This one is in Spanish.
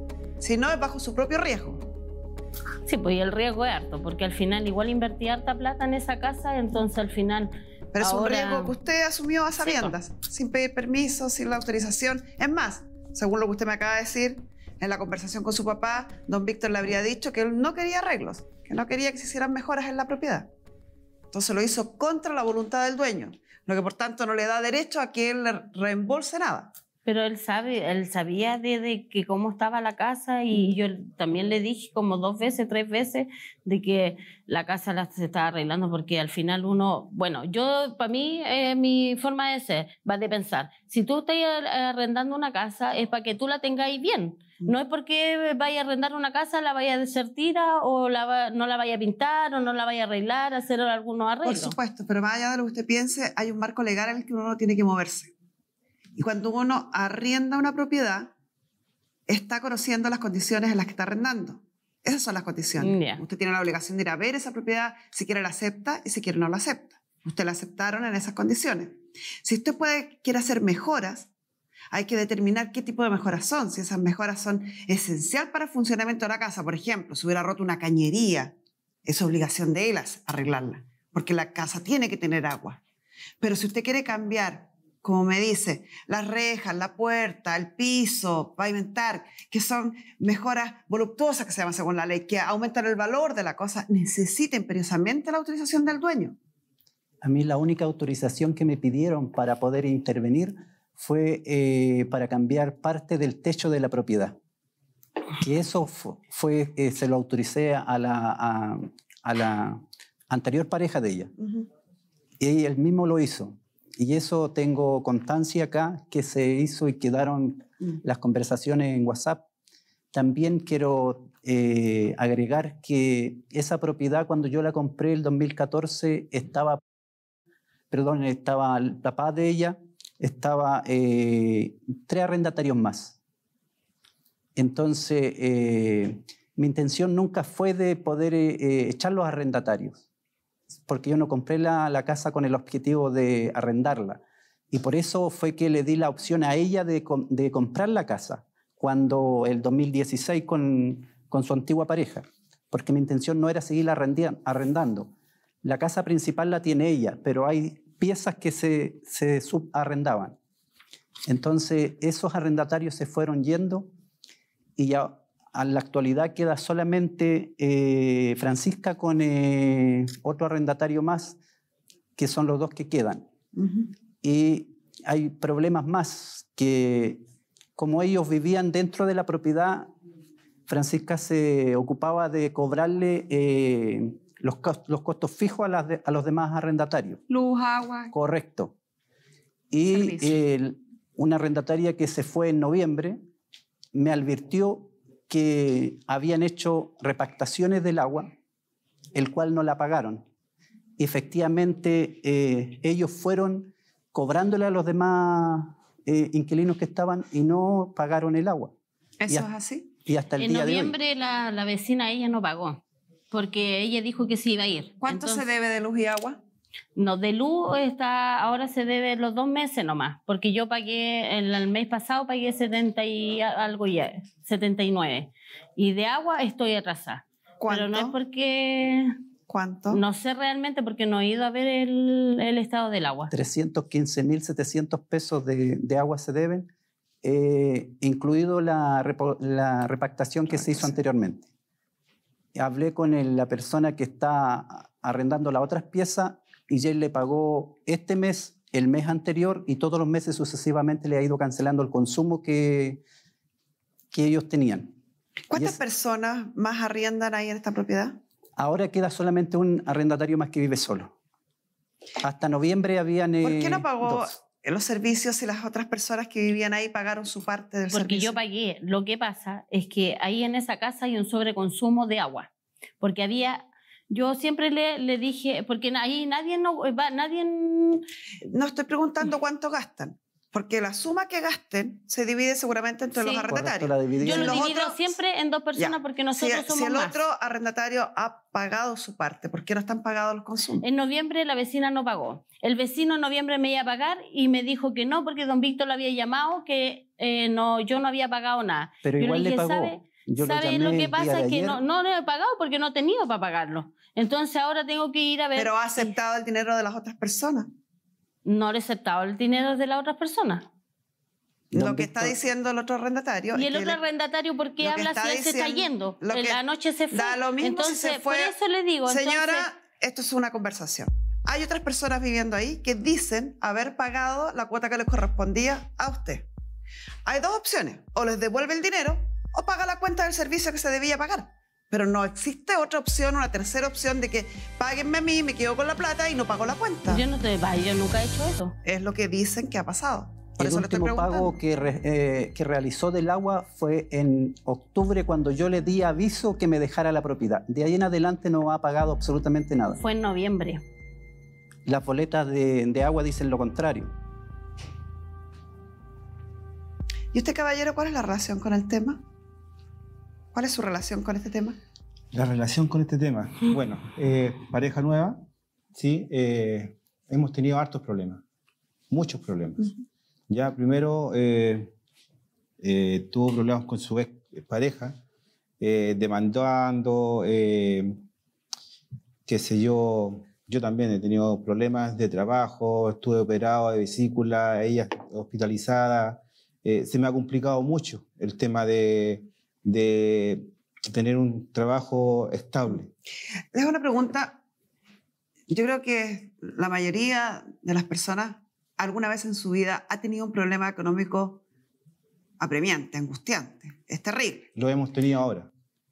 Si no, es bajo su propio riesgo. Sí, pues y el riesgo es harto, porque al final igual invertí harta plata en esa casa, entonces al final... Pero es un Ahora- riesgo que usted asumió a sabiendas, sin pedir permiso, sin la autorización. Es más, según lo que usted me acaba de decir, en la conversación con su papá, don Víctor le habría dicho que él no quería arreglos, que no quería que se hicieran mejoras en la propiedad. Entonces lo hizo contra la voluntad del dueño, lo que por tanto no le da derecho a que él le reembolse nada. Pero él sabe, él sabía de, de que cómo estaba la casa y yo también le dije como dos veces, tres veces de que la casa la, se estaba arreglando porque al final uno, bueno, yo para mí eh, mi forma de ser va de pensar, si tú estás arrendando una casa es para que tú la tengáis bien. No es porque vaya a arrendar una casa, la vaya a desertira o la va- no la vaya a pintar o no la vaya a arreglar, hacer algunos Por arreglos. supuesto, pero más allá de lo que usted piense, hay un marco legal en el que uno no tiene que moverse. Y cuando uno arrienda una propiedad, está conociendo las condiciones en las que está arrendando. Esas son las condiciones. Usted tiene la obligación de ir a ver esa propiedad, si quiere la acepta y si quiere no la acepta. Usted la aceptaron en esas condiciones. Si usted puede, quiere hacer mejoras, hay que determinar qué tipo de mejoras son. Si esas mejoras son esencial para el funcionamiento de la casa, por ejemplo, si hubiera roto una cañería, es obligación de él arreglarla, porque la casa tiene que tener agua. Pero si usted quiere cambiar, como me dice, las rejas, la puerta, el piso, pavimentar, que son mejoras voluptuosas que se llaman según la ley, que aumentan el valor de la cosa, necesita imperiosamente la autorización del dueño. A mí la única autorización que me pidieron para poder intervenir fue eh, para cambiar parte del techo de la propiedad. Y eso fu- fue, eh, se lo autoricé a la, a, a la anterior pareja de ella. Y él mismo lo hizo. Y eso tengo constancia acá que se hizo y quedaron Mm. las conversaciones en WhatsApp. También quiero eh, agregar que esa propiedad cuando yo la compré el 2014 estaba, perdón, estaba el papá de ella, estaba eh, tres arrendatarios más. Entonces, eh, mi intención nunca fue de poder eh, echar los arrendatarios, porque yo no compré la, casa con el objetivo de arrendarla. Y por eso fue que le di la opción a ella de, de comprar la casa cuando el 2016 con, con su antigua pareja, porque mi intención no era seguir arrendia- arrendando. La casa principal la tiene ella, pero hay piezas que se, se subarrendaban. Entonces, esos arrendatarios se fueron yendo y ya a la actualidad queda solamente eh, Francisca con eh, otro arrendatario más, que son los dos que quedan. Y hay problemas más que, como ellos vivían dentro de la propiedad, Francisca se ocupaba de cobrarle eh, los, los costos fijos a, las de- a los demás arrendatarios. Luz, agua. Correcto. Y una arrendataria que se fue en noviembre me advirtió que habían hecho repactaciones del agua, el cual no la pagaron. efectivamente eh, ellos fueron cobrándole a los demás eh, inquilinos que estaban y no pagaron el agua. ¿Eso Y es así? Y hasta el En día noviembre la, la vecina ella no pagó, porque ella dijo que sí iba a ir. ¿Cuánto se debe de luz y agua? No, de luz está, ahora se debe los dos meses nomás, porque yo pagué, el, el mes pasado pagué 70 y algo ya, 79. Y de agua estoy atrasada. ¿Cuánto? Pero no es porque, ¿Cuánto? no sé realmente porque no he ido a ver el, el estado del agua. de hoy, 315.700 pesos de, de agua se deben, eh, incluido la, repo- la repactación que se hizo anteriormente. Hablé con el- la persona que está arrendando las otras piezas y él le pagó este mes, el mes anterior y todos los meses sucesivamente le ha ido cancelando el consumo que, que ellos tenían. ¿Cuántas es- personas más arriendan ahí en esta propiedad? Ahora queda solamente un arrendatario más que vive solo. Hasta noviembre habían... ¿Por qué eh, no pagó dos. los servicios si las otras personas que vivían ahí pagaron su parte del Porque servicio? yo pagué. Lo que pasa es que ahí en esa casa hay un sobreconsumo de agua. Porque había, yo siempre le, le dije, porque ahí nadie no va, nadie No estoy preguntando cuánto gastan, porque la suma que gasten se divide seguramente entre Sí. los arrendatarios. la Yo lo los divido otros- siempre en dos personas Ya. porque Si, nosotros si somos el más. otro arrendatario ha pagado su parte, ¿por qué no están pagados los consumos? En noviembre la vecina no pagó. El vecino en noviembre me iba a pagar y me dijo que no porque don Víctor lo había llamado que eh, no, yo no había pagado nada. Pero Yo igual le le dije, pagó. ¿sabe? Yo lo ¿Sabe llamé lo el que día pasa? de Es que ayer. no, no lo he pagado porque no he tenido para pagarlo. Entonces ahora tengo que ir a ver. Pero ha aceptado el dinero de las otras personas. No le he aceptado el dinero de las otras personas. Lo que está diciendo el otro arrendatario. Y el otro le- arrendatario, ¿por qué habla si él se está yendo? lo En que la noche se fue. da lo mismo si se fue. por eso le digo. Señora, entonces- esto es una conversación. Hay otras personas viviendo ahí que dicen haber pagado la cuota que les correspondía a usted. Hay dos opciones. O les devuelve el dinero o paga la cuenta del servicio que se debía pagar. Pero no existe otra opción, una tercera opción de que páguenme a mí, me quedo con la plata y no pago la cuenta. yo no te va, yo nunca he hecho eso. Es lo que dicen que ha pasado. Por el eso le estoy último pago que, re- eh, que realizó del agua fue en octubre cuando yo le di aviso que me dejara la propiedad. De ahí en adelante no ha pagado absolutamente nada. Fue en noviembre. Las boletas de, de agua dicen lo contrario. ¿Y usted, caballero, cuál es la relación con el tema? ¿Cuál es su relación con este tema? La relación con este tema. Bueno, eh, pareja nueva, sí, eh, hemos tenido hartos problemas, muchos problemas. Ya primero eh, tuvo problemas con su ex pareja, demandando, qué sé yo, yo también he tenido problemas de trabajo, estuve operado de vesícula, ella hospitalizada, se me ha complicado mucho el tema de, de tener un trabajo estable. Hago una pregunta. Yo creo que la mayoría de las personas alguna vez en su vida ha tenido un problema económico apremiante, angustiante. Es terrible. Lo hemos tenido ahora.